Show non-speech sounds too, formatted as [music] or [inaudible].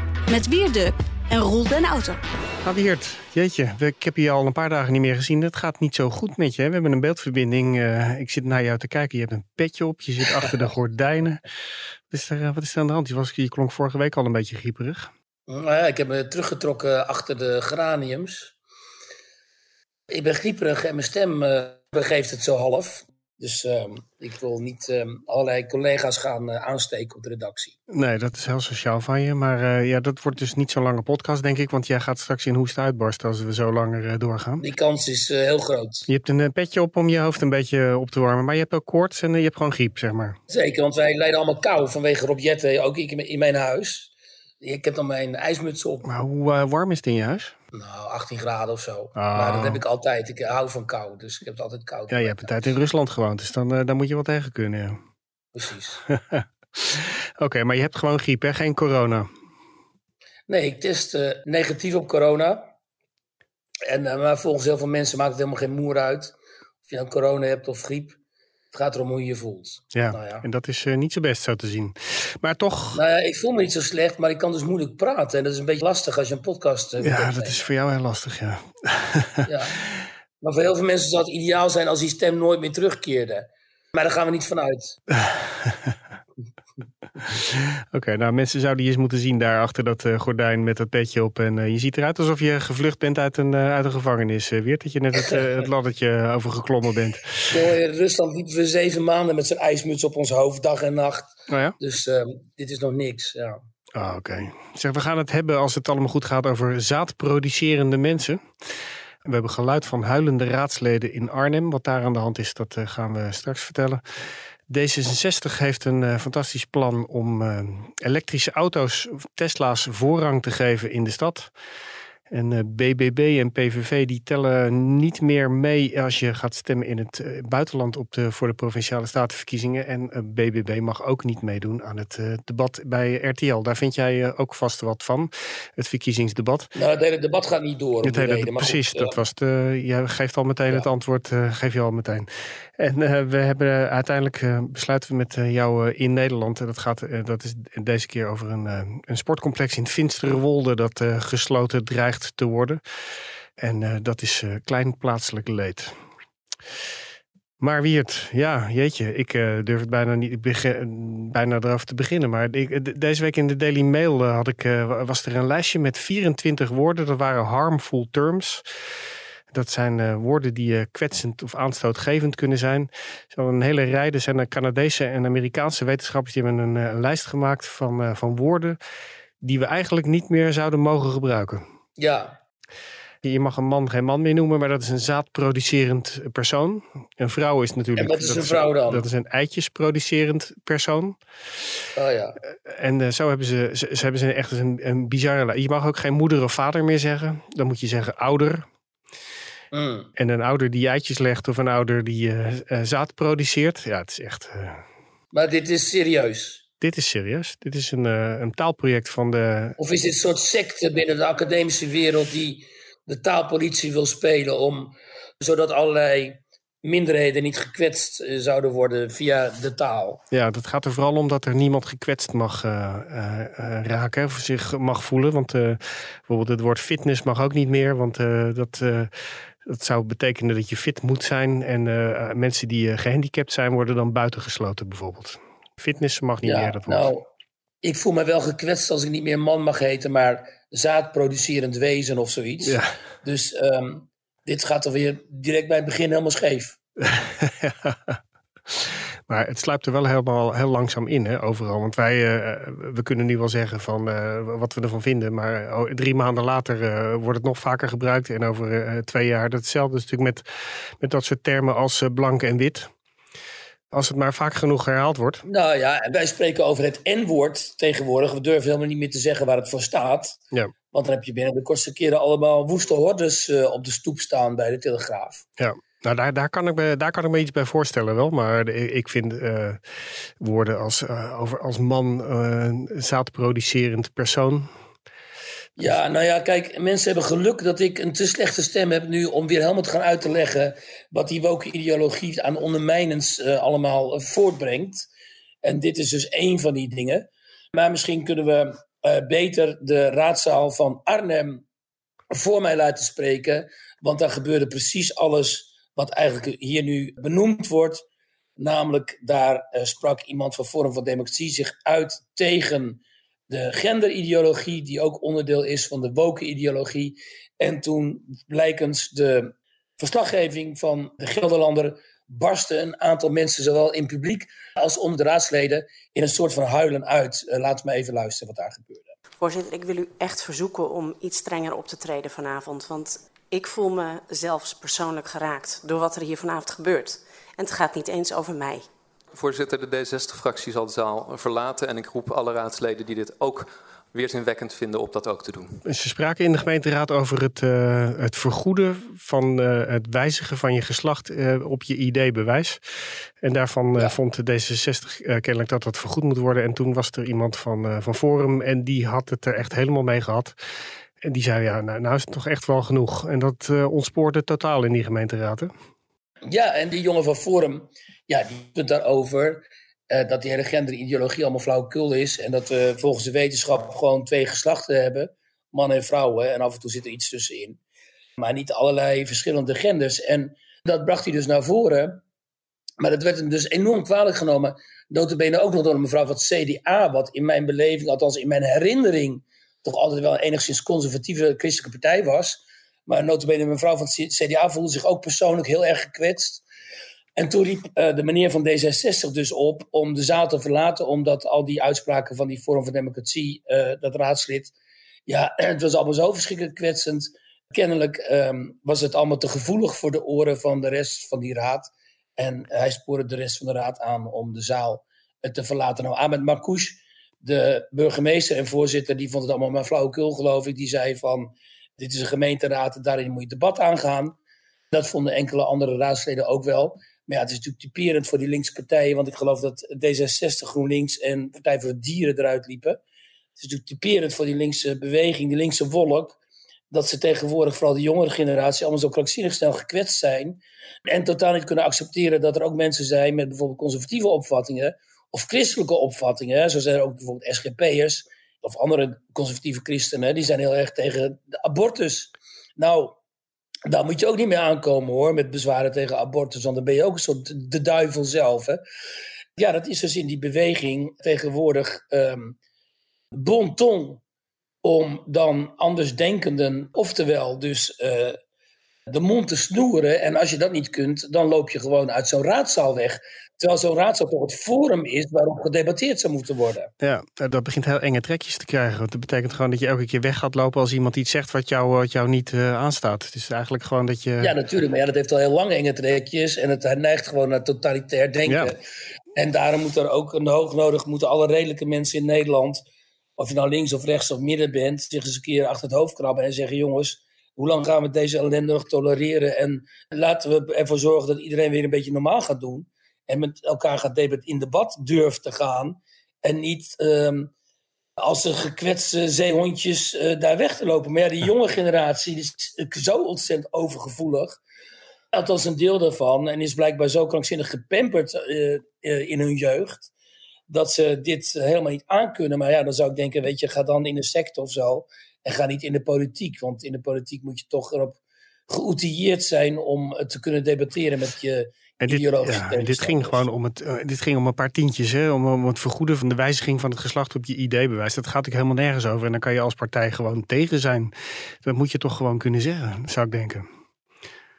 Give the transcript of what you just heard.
Met Wierde en Roel den Auto. Geert, jeetje, ik heb je al een paar dagen niet meer gezien. Het gaat niet zo goed met je. Hè? We hebben een beeldverbinding. Uh, ik zit naar jou te kijken. Je hebt een petje op. Je zit achter de gordijnen. Wat is er, uh, wat is er aan de hand? Je, was, je klonk vorige week al een beetje grieperig. Nou ja, ik heb me teruggetrokken achter de geraniums. Ik ben grieperig en mijn stem uh, begeeft het zo half. Dus uh, ik wil niet uh, allerlei collega's gaan uh, aansteken op de redactie. Nee, dat is heel sociaal van je. Maar ja, dat wordt dus niet zo'n lange podcast, denk ik. Want jij gaat straks in hoest uitbarsten als we zo langer doorgaan. Die kans is heel groot. Je hebt een petje op om je hoofd een beetje op te warmen. Maar je hebt ook koorts en je hebt gewoon griep, zeg maar. Zeker, want wij leiden allemaal kou vanwege Rob Jette, ook ik in mijn huis. Ik heb dan mijn ijsmuts op. Maar hoe warm is het in je huis? Nou, 18 graden of zo. Oh. Maar dat heb ik altijd. Ik hou van kou, dus ik heb het altijd koud. Ja, je hebt een tijd in Rusland gewoond, dus dan, uh, dan moet je wel tegen kunnen. Ja. Precies. [laughs] Oké, maar je hebt gewoon griep, hè? Geen corona? Nee, ik test uh, negatief op corona. En, uh, maar volgens heel veel mensen maakt het helemaal geen moer uit. Of je nou corona hebt of griep. Het gaat erom hoe je je voelt. Ja, nou ja. en dat is uh, niet zo best zo te zien. Maar toch... Nou ja, ik voel me niet zo slecht, maar ik kan dus moeilijk praten. En dat is een beetje lastig als je een podcast uh, Ja, dat is voor jou heel lastig, ja. [laughs] ja. Maar voor heel veel mensen zou het ideaal zijn als die stem nooit meer terugkeerde. Maar daar gaan we niet vanuit. [laughs] Oké, nou mensen zouden je eens moeten zien daar achter dat uh, gordijn met dat petje op. En uh, je ziet eruit alsof je gevlucht bent uit een, uh, uit een gevangenis. Weer dat je net het, het laddertje overgeklommen bent. in Rusland liepen we zeven maanden met zijn ijsmuts op ons hoofd, dag en nacht. Oh ja? Dus ehm, dit is nog niks, ja. Ah, Oké. Zeg, we gaan het hebben, als het allemaal goed gaat, over zaadproducerende mensen. We hebben geluid van huilende raadsleden in Arnhem. Wat daar aan de hand is, dat gaan we straks vertellen. D66 heeft een uh, fantastisch plan om uh, elektrische auto's, Tesla's, voorrang te geven in de stad. En BBB en PVV die tellen niet meer mee als je gaat stemmen in het uh, buitenland op de, voor de provinciale statenverkiezingen. En BBB mag ook niet meedoen aan het debat bij RTL. Daar vind jij ook vast wat van, het verkiezingsdebat. Nou, het hele debat gaat niet door. Het hele, reden, precies, goed, dat was de, jij geeft al meteen ja. het antwoord, geef je al meteen. En we hebben uiteindelijk besluiten we met jou in Nederland. En dat, gaat, dat is deze keer over een, een sportcomplex in Finsterwolde dat gesloten dreigt te worden. En uh, dat is uh, klein plaatselijk leed. Maar Wiert, ja, jeetje, ik uh, durf het bijna niet bijna erover te beginnen. Maar deze week in de Daily Mail had ik, was er een lijstje met 24 woorden. Dat waren harmful terms. Dat zijn woorden die kwetsend of aanstootgevend kunnen zijn. Zo een hele rij. Er Canadese en Amerikaanse wetenschappers die hebben een, een lijst gemaakt van, van woorden die we eigenlijk niet meer zouden mogen gebruiken. Ja. Je mag een man geen man meer noemen, maar dat is een zaadproducerend persoon. Een vrouw is natuurlijk. En wat is een vrouw dan? Dat is een eitjesproducerend persoon. Oh ja. En uh, zo hebben ze, ze, ze, hebben ze echt een, een bizarre. Je mag ook geen moeder of vader meer zeggen. Dan moet je zeggen ouder. Mm. En een ouder die eitjes legt of een ouder die uh, uh, zaad produceert. Ja, het is echt. Maar dit is serieus. Dit is serieus. Dit is een, uh, een taalproject van de. Of is dit een soort secte binnen de academische wereld die de taalpolitie wil spelen om zodat allerlei minderheden niet gekwetst uh, zouden worden via de taal? Ja, dat gaat er vooral om dat er niemand gekwetst mag uh, raken of zich mag voelen. Want bijvoorbeeld het woord fitness mag ook niet meer, want dat. dat zou betekenen dat je fit moet zijn. En mensen die gehandicapt zijn, worden dan buitengesloten, bijvoorbeeld. Fitness mag niet ja, meer, dat nou, ik voel me wel gekwetst als ik niet meer man mag heten, maar zaadproducerend wezen of zoiets. Ja. Dus um, dit gaat er weer direct bij het begin helemaal scheef. [laughs] Maar het sluipt er wel helemaal heel langzaam in, hè, overal. Want wij, uh, we kunnen nu wel zeggen van uh, wat we ervan vinden. Maar oh, drie maanden later uh, wordt het nog vaker gebruikt. En over twee jaar. Hetzelfde is natuurlijk met, met dat soort termen als blank en wit. Als het maar vaak genoeg herhaald wordt. Nou ja, en wij spreken over het N-woord tegenwoordig. We durven helemaal niet meer te zeggen waar het voor staat. Ja. Want dan heb je binnen de kortste keren allemaal woeste hordes uh, op de stoep staan bij de Telegraaf. Ja. Nou, daar, daar, kan ik me, daar kan ik me iets bij voorstellen wel. Maar ik vind uh, woorden als, uh, over, als man, zaadproducerend persoon. Ja, nou ja, kijk, mensen hebben geluk dat ik een te slechte stem heb nu om weer helemaal te gaan uit te leggen wat die woke ideologie aan ondermijnens uh, allemaal voortbrengt. En dit is dus één van die dingen. Maar misschien kunnen we uh, beter de raadzaal van Arnhem voor mij laten spreken. Want daar gebeurde precies alles wat eigenlijk hier nu benoemd wordt. Namelijk, daar sprak iemand van Forum van Democratie zich uit tegen de genderideologie, die ook onderdeel is van de woke-ideologie. En toen, blijkens de verslaggeving van de Gelderlander, barsten een aantal mensen, zowel in publiek als onder de raadsleden, in een soort van huilen uit. Uh, laat me even luisteren wat daar gebeurde. Voorzitter, ik wil u echt verzoeken om iets strenger op te treden vanavond. Want ik voel me zelfs persoonlijk geraakt door wat er hier vanavond gebeurt. En het gaat niet eens over mij. Voorzitter, de D60-fractie zal de zaal verlaten. En ik roep alle raadsleden die dit ook weerzinwekkend vinden op dat ook te doen. Ze spraken in de gemeenteraad over het, uh, het vergoeden van uh, het wijzigen van je geslacht uh, op je ID-bewijs. En daarvan ja. vond de D66 kennelijk dat dat vergoed moet worden. En toen was er iemand van, van Forum en die had het er echt helemaal mee gehad. En die zei, ja, nou, nou is het toch echt wel genoeg. En dat ontspoorde totaal in die gemeenteraad. Hè? Ja, en die jongen van Forum, ja, die punt daarover uh, dat die hele genderideologie allemaal flauwekul is. En dat we volgens de wetenschap gewoon twee geslachten hebben, mannen en vrouwen. En af en toe zit er iets tussenin. Maar niet allerlei verschillende genders. En dat bracht hij dus naar voren. Maar dat werd hem dus enorm kwalijk genomen. Notabene ook nog door een mevrouw van CDA, wat in mijn beleving, althans in mijn herinnering, toch altijd wel een enigszins conservatieve christelijke partij was. Maar notabene mevrouw van het CDA voelde zich ook persoonlijk heel erg gekwetst. En toen riep uh, de meneer van D66 dus op om de zaal te verlaten, omdat al die uitspraken van die Forum van Democratie, uh, dat raadslid, ja, [clears throat] het was allemaal zo verschrikkelijk kwetsend. Kennelijk um, was het allemaal te gevoelig voor de oren van de rest van die raad. En hij spoorde de rest van de raad aan om de zaal te verlaten. Nou, Ahmed Marcouch, de burgemeester en voorzitter, die vond het allemaal maar flauwekul, geloof ik. Die zei van, dit is een gemeenteraad, daarin moet je debat aangaan. Dat vonden enkele andere raadsleden ook wel. Maar ja, het is natuurlijk typerend voor die linkse partijen, want ik geloof dat D66, GroenLinks en Partij voor de Dieren eruit liepen. Het is natuurlijk typerend voor die linkse beweging, die linkse wolk, dat ze tegenwoordig, vooral de jongere generatie, allemaal zo krankzinnig snel gekwetst zijn. En totaal niet kunnen accepteren dat er ook mensen zijn met bijvoorbeeld conservatieve opvattingen of christelijke opvattingen. Zo zijn er ook bijvoorbeeld SGP'ers of andere conservatieve christenen, die zijn heel erg tegen de abortus. Nou, daar moet je ook niet meer aankomen hoor, met bezwaren tegen abortus, want dan ben je ook een soort de duivel zelf. Hè? Ja, dat is dus in die beweging tegenwoordig um, bon ton om dan andersdenkenden, oftewel dus uh, de mond te snoeren. En als je dat niet kunt, dan loop je gewoon uit zo'n raadzaal weg. Terwijl zo'n raadzaal toch het forum is waarop gedebatteerd zou moeten worden. Ja, dat begint heel enge trekjes te krijgen. Want dat betekent gewoon dat je elke keer weg gaat lopen als iemand iets zegt wat jou, wat jou niet uh, aanstaat. Het is eigenlijk gewoon dat je. Ja, natuurlijk. Maar ja, dat heeft al heel lang enge trekjes. En het neigt gewoon naar totalitair denken. Ja. En daarom moet er ook een hoognodig moeten alle redelijke mensen in Nederland, of je nou links of rechts of midden bent, zich eens een keer achter het hoofd krabben en zeggen: jongens. Hoe lang gaan we deze ellende nog tolereren? En laten we ervoor zorgen dat iedereen weer een beetje normaal gaat doen en met elkaar gaat debat in debat durft te gaan. En niet um, als een gekwetste zeehondjes uh, daar weg te lopen. Maar ja, die jonge generatie is zo ontzettend overgevoelig. Althans een deel daarvan. En is blijkbaar zo krankzinnig gepamperd uh, uh, in hun jeugd. Dat ze dit helemaal niet aankunnen. Maar ja, dan zou ik denken, weet je, ga dan in de secte of zo. En ga niet in de politiek. Want in de politiek moet je toch erop geoutilleerd zijn om te kunnen debatteren met je en dit, ja, dit ging gewoon om het, uh, dit ging om een paar tientjes, hè, om, om het vergoeden van de wijziging van het geslacht op je ID-bewijs. Dat gaat natuurlijk helemaal nergens over. En dan kan je als partij gewoon tegen zijn. Dat moet je toch gewoon kunnen zeggen, zou ik denken.